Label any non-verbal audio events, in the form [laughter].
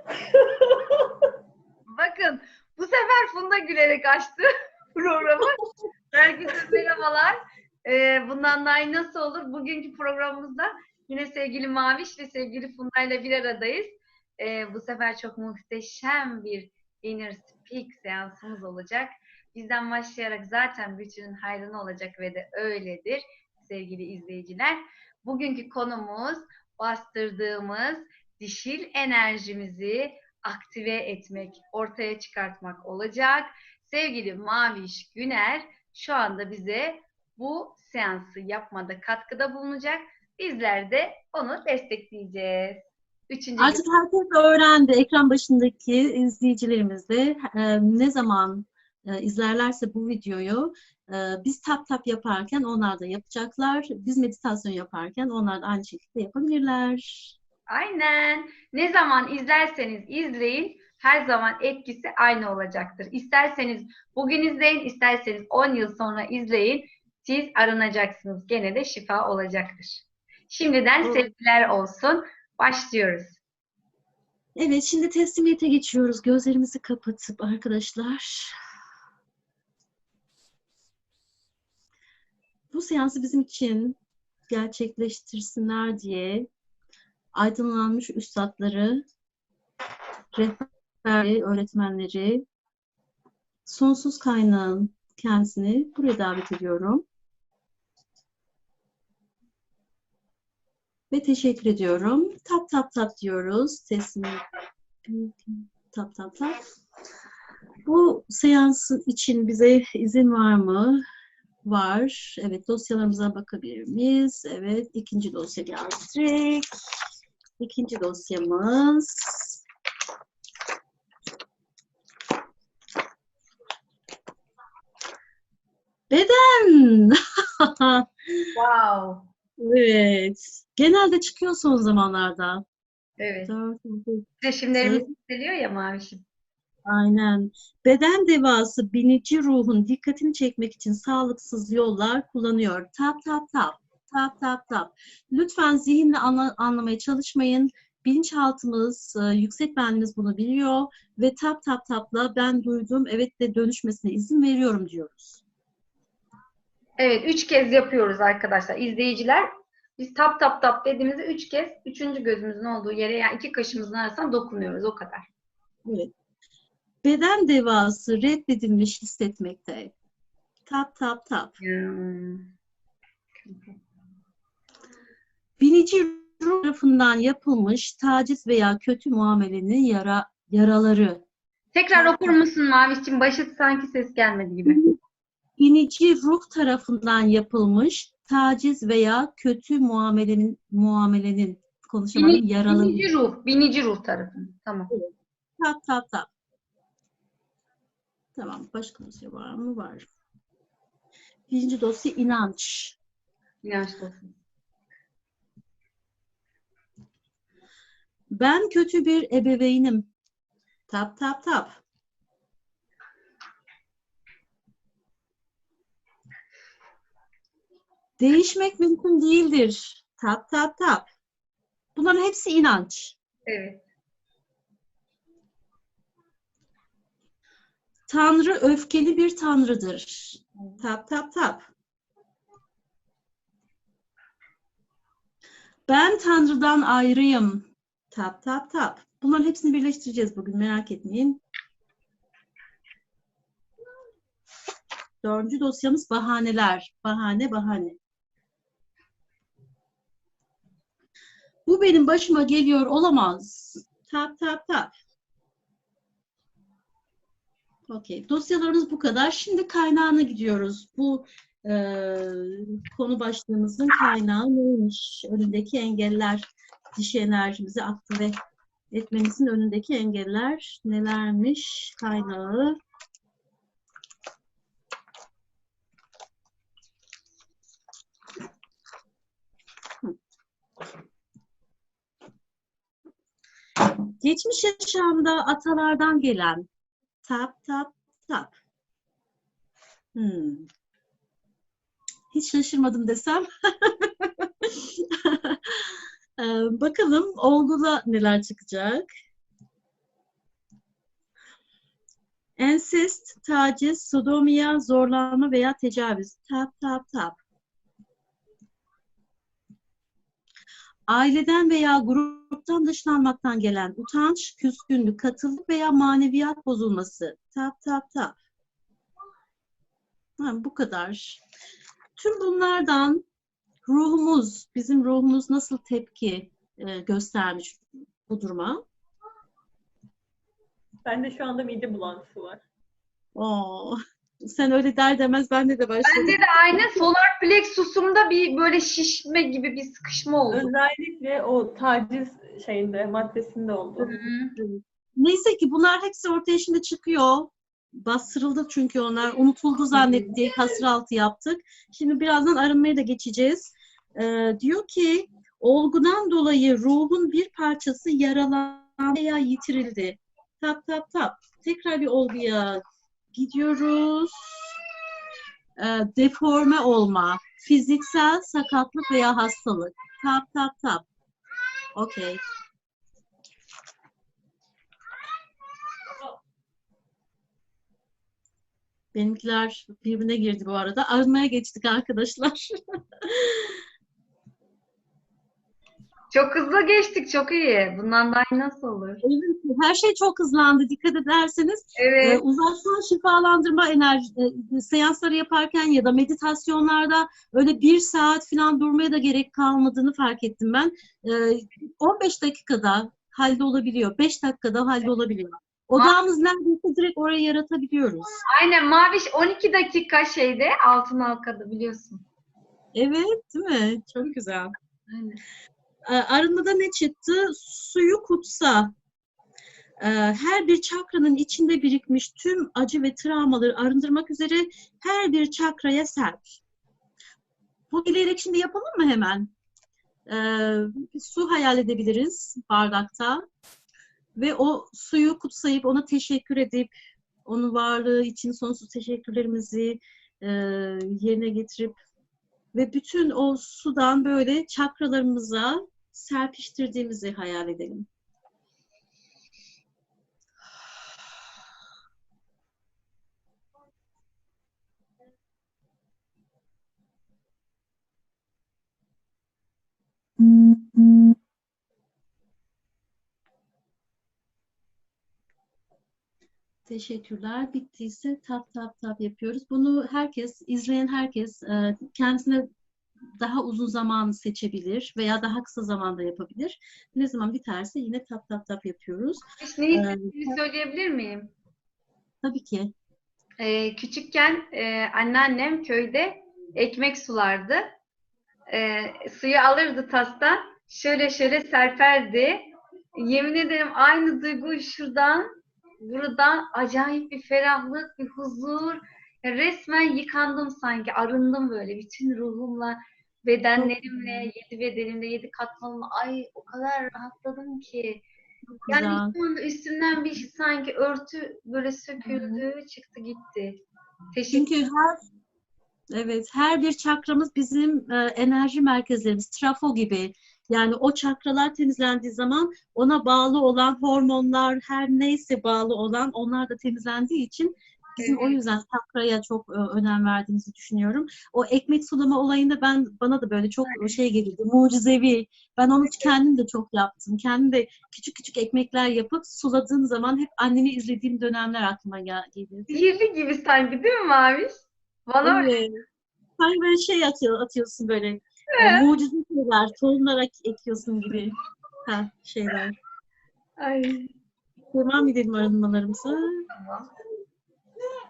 Bakın bu sefer Funda gülerek açtı [laughs] programı. Herkese merhabalar. Ee, bundan daha iyi nasıl olur? Bugünkü programımızda yine sevgili Maviş ve sevgili Funda ile bir aradayız. Ee, bu sefer çok muhteşem bir Inner Speak seansımız olacak. Bizden başlayarak zaten bütünün hayrına olacak ve de öyledir sevgili izleyiciler. Bugünkü konumuz bastırdığımız dişil enerjimizi aktive etmek, ortaya çıkartmak olacak. Sevgili Maviş Güner şu anda bize bu seansı yapmada katkıda bulunacak. Bizler de onu destekleyeceğiz. Üçüncü Artık herkes öğrendi. Ekran başındaki izleyicilerimiz de e, ne zaman e, izlerlerse bu videoyu e, biz tap tap yaparken onlar da yapacaklar. Biz meditasyon yaparken onlar da aynı şekilde yapabilirler. Aynen. Ne zaman izlerseniz izleyin her zaman etkisi aynı olacaktır. İsterseniz bugün izleyin, isterseniz 10 yıl sonra izleyin. Siz arınacaksınız. Gene de şifa olacaktır. Şimdiden Evet. sevgiler olsun. Başlıyoruz. Evet, şimdi teslimiyete geçiyoruz. Gözlerimizi kapatıp arkadaşlar. Bu seansı bizim için gerçekleştirsinler diye aydınlanmış üstadları, rehberleri, öğretmenleri, sonsuz kaynağın kendisini buraya davet ediyorum. Ve teşekkür ediyorum. Tap tap tap diyoruz. Teslim. Tap tap tap. Bu seansın için bize izin var mı? Var. Evet dosyalarımıza bakabilir miyiz? Evet ikinci dosya geldik. İkinci dosyamız. Beden. Wow. Evet. Genelde çıkıyor son zamanlarda. Evet. Titreşimlerimiz yükseliyor ya Mavişim. Aynen. Beden devası binici ruhun dikkatini çekmek için sağlıksız yollar kullanıyor. Tap tap tap. Tap tap tap. Lütfen zihinle anla- anlamaya çalışmayın. Bilinçaltımız, e, yüksek benliğimiz bunu biliyor ve tap tap tapla ben duydum, evet de dönüşmesine izin veriyorum diyoruz. Evet, üç kez yapıyoruz arkadaşlar. İzleyiciler, biz tap tap tap dediğimizde üç kez, üçüncü gözümüzün olduğu yere yani iki kaşımızın arasına dokunuyoruz. O kadar. Evet. Beden devası reddedilmiş hissetmekte. Tap tap tap. Hmm. Binici ruh tarafından yapılmış taciz veya kötü muamelenin yara, yaraları. Tekrar okur musun Maviş'cim? Başı sanki ses gelmedi gibi. Binici ruh tarafından yapılmış taciz veya kötü muamelenin muamelenin konuşamadım Bini- yaraları. Binici ruh, binici ruh tarafı. Tamam. Tap tap tap. Tamam. Başka dosya var mı? Var. Birinci dosya inanç. İnançlı olsun. Ben kötü bir ebeveynim. Tap tap tap. Değişmek mümkün değildir. Tap tap tap. Bunların hepsi inanç. Evet. Tanrı öfkeli bir tanrıdır. Tap tap tap. Ben Tanrı'dan ayrıyım. Tap tap tap. Bunların hepsini birleştireceğiz bugün merak etmeyin. Dördüncü dosyamız bahaneler. Bahane bahane. Bu benim başıma geliyor olamaz. Tap tap tap. Okey. Dosyalarımız bu kadar. Şimdi kaynağına gidiyoruz. Bu e, konu başlığımızın kaynağı neymiş? Önündeki engeller, dişi enerjimizi aktive etmemizin önündeki engeller nelermiş? Kaynağı. Geçmiş yaşamda atalardan gelen tap tap tap. Hmm. Hiç şaşırmadım desem. [laughs] Ee, bakalım olguda neler çıkacak. Ensest, taciz, sodomiya, zorlanma veya tecavüz. Tap tap tap. Aileden veya gruptan dışlanmaktan gelen utanç, küskünlük, katılık veya maneviyat bozulması. Tap tap tap. Ha, bu kadar. Tüm bunlardan ruhumuz, bizim ruhumuz nasıl tepki e, göstermiş bu duruma? Bende şu anda mide bulantısı var. Oo, sen öyle der demez bende de başladı. Bende de aynı solar plexusumda bir böyle şişme gibi bir sıkışma oldu. Özellikle o taciz şeyinde, maddesinde oldu. Hı. Neyse ki bunlar hepsi ortaya şimdi çıkıyor. Bastırıldı çünkü onlar. Unutuldu zannettik. Hasır altı yaptık. Şimdi birazdan arınmaya da geçeceğiz. Ee, diyor ki olgudan dolayı ruhun bir parçası yaralandı veya yitirildi. Tap tap tap. Tekrar bir olguya gidiyoruz. Ee, deforme olma, fiziksel sakatlık veya hastalık. Tap tap tap. Okey. Benimkiler birbirine girdi bu arada. Arınmaya geçtik arkadaşlar. [laughs] Çok hızlı geçtik, çok iyi. Bundan daha iyi nasıl olur? Evet, her şey çok hızlandı. Dikkat ederseniz e, Evet. uzaktan şifalandırma enerji e, seansları yaparken ya da meditasyonlarda öyle bir saat falan durmaya da gerek kalmadığını fark ettim ben. E, 15 dakikada halde olabiliyor. 5 dakikada halde olabiliyor. Odağımız neredeyse direkt oraya yaratabiliyoruz. Aynen Maviş 12 dakika şeyde altın halkada biliyorsun. Evet, değil mi? Çok güzel. Aynen. E, Arınmada ne çıktı? Suyu kutsa. E, Her bir çakranın içinde birikmiş tüm acı ve travmaları arındırmak üzere her bir çakraya serp. Bu dileyerek şimdi yapalım mı hemen? E, bir su hayal edebiliriz bardakta. Ve o suyu kutsayıp ona teşekkür edip onun varlığı için sonsuz teşekkürlerimizi e, yerine getirip ve bütün o sudan böyle çakralarımıza serpiştirdiğimizi hayal edelim. Teşekkürler. Bittiyse tap tap tap yapıyoruz. Bunu herkes, izleyen herkes e, kendisine daha uzun zaman seçebilir veya daha kısa zamanda yapabilir. Ne zaman biterse yine tap tap tap yapıyoruz. Maviş ne hissettiğimi söyleyebilir miyim? Tabii ki. Ee, küçükken e, anneannem köyde ekmek sulardı. Ee, suyu alırdı tastan. Şöyle şöyle serperdi. Yemin ederim aynı duyguyu şuradan buradan acayip bir ferahlık, bir huzur. Resmen yıkandım sanki. Arındım böyle bütün ruhumla, bedenlerimle, yedi bedenimle, yedi katmanımla. Ay o kadar rahatladım ki. Yani şu anda üstümden bir sanki örtü böyle söküldü, çıktı gitti. Teşekkür Çünkü her evet her bir çakramız bizim e, enerji merkezlerimiz, trafo gibi. Yani o çakralar temizlendiği zaman ona bağlı olan hormonlar, her neyse bağlı olan onlar da temizlendiği için bizim o Evet. yüzden çakraya çok e, önem verdiğimizi düşünüyorum. O ekmek sulama olayında ben bana da böyle çok şey gelirdi, mucizevi. Ben onu kendim de çok yaptım. Kendim de küçük küçük ekmekler yapıp suladığım zaman hep annemi izlediğim dönemler aklıma gel- gelirdi. Sihirli gibi sanki değil mi Maviş? Bana öyle. Evet. Sanki böyle şey atıyor, atıyorsun böyle. e, mucize şeyler, tohumlar ek- ekiyorsun gibi. Ha, şeyler. Ay, Devam edelim arınmalarımıza. tamam.